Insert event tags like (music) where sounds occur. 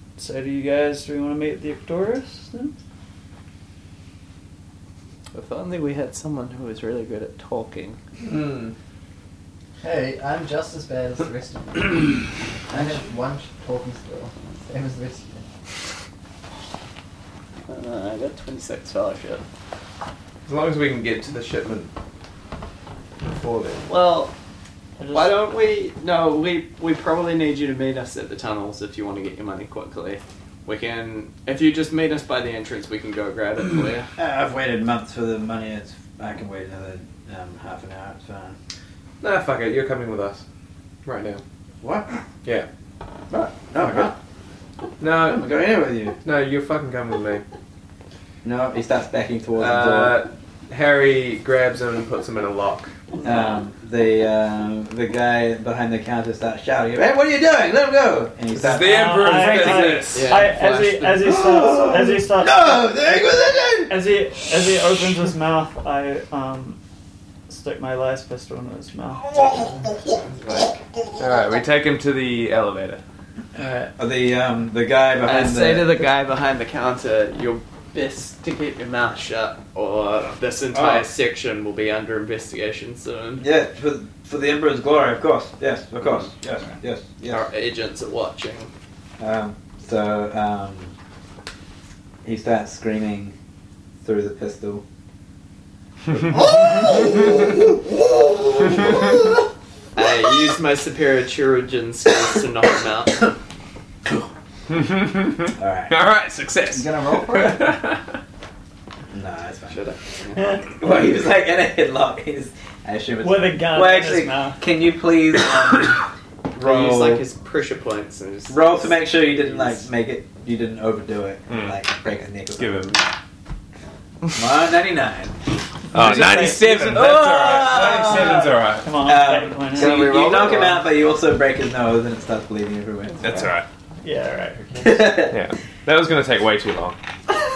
say to you guys, do we want to meet the Octorus then? If only we had someone who was really good at talking. Mm. Hey, I'm just as bad as the rest of you. (coughs) I have one sh- talking skill, same as the rest of (laughs) you. Uh, I got 26 fellowship. As long as we can get to the shipment before then. Well, I just- why don't we? No, we we probably need you to meet us at the tunnels if you want to get your money quickly. We can, if you just meet us by the entrance, we can go grab it for you. Uh, I've waited months for the money. It's, I can wait another um, half an hour. It's fine. Nah, fuck it. You're coming with us, right now. What? Yeah. What? No, I'm not. I'm No, not going anywhere with you. no, you're fucking coming with me. No, he starts backing towards Uh, Harry grabs him and puts him in a lock. the door. Um, the um, the guy behind the counter starts shouting, "Hey, what are you doing? Let him go!" And he This is starts. the emperor's I- I- business. Yeah, I, as he flash as he them. (laughs) starts as he (gasps) starts No, the Inquisition! as he as he opens his mouth, I um stick my last pistol in his mouth. (laughs) All right, we take him to the elevator. (laughs) Uh, (laughs) the um, the guy I behind say the, to the guy behind the counter, you're best to keep your mouth shut, or this entire Oh. section will be under investigation soon. yeah for for the emperor's glory, of course. Yes, of course. Yes, yes, yes. Our agents are watching. Um, so um, he starts screaming through the pistol. I use my superior chirurgeon skills to knock him out. All right, All right, success. You gonna roll for it? no, that's fine. (laughs) Should I? Well, he was like in a headlock. He's, I assume it's With a gun Well, in his actually, mouth. can you please (coughs) um, I roll use like his pressure points and just roll to make sure you didn't like make it, you didn't overdo it, Mm. like break his neck. Or (laughs) Give him. something. Well, ninety nine. Oh, 97. That's all right. 97's all right. Come on, take Um, one so out. you, you roll it knock him or- out, but you also break his nose and it starts bleeding everywhere. (laughs) That's all right. Yeah, right. who cares? yeah. Yeah, that was gonna take way too long.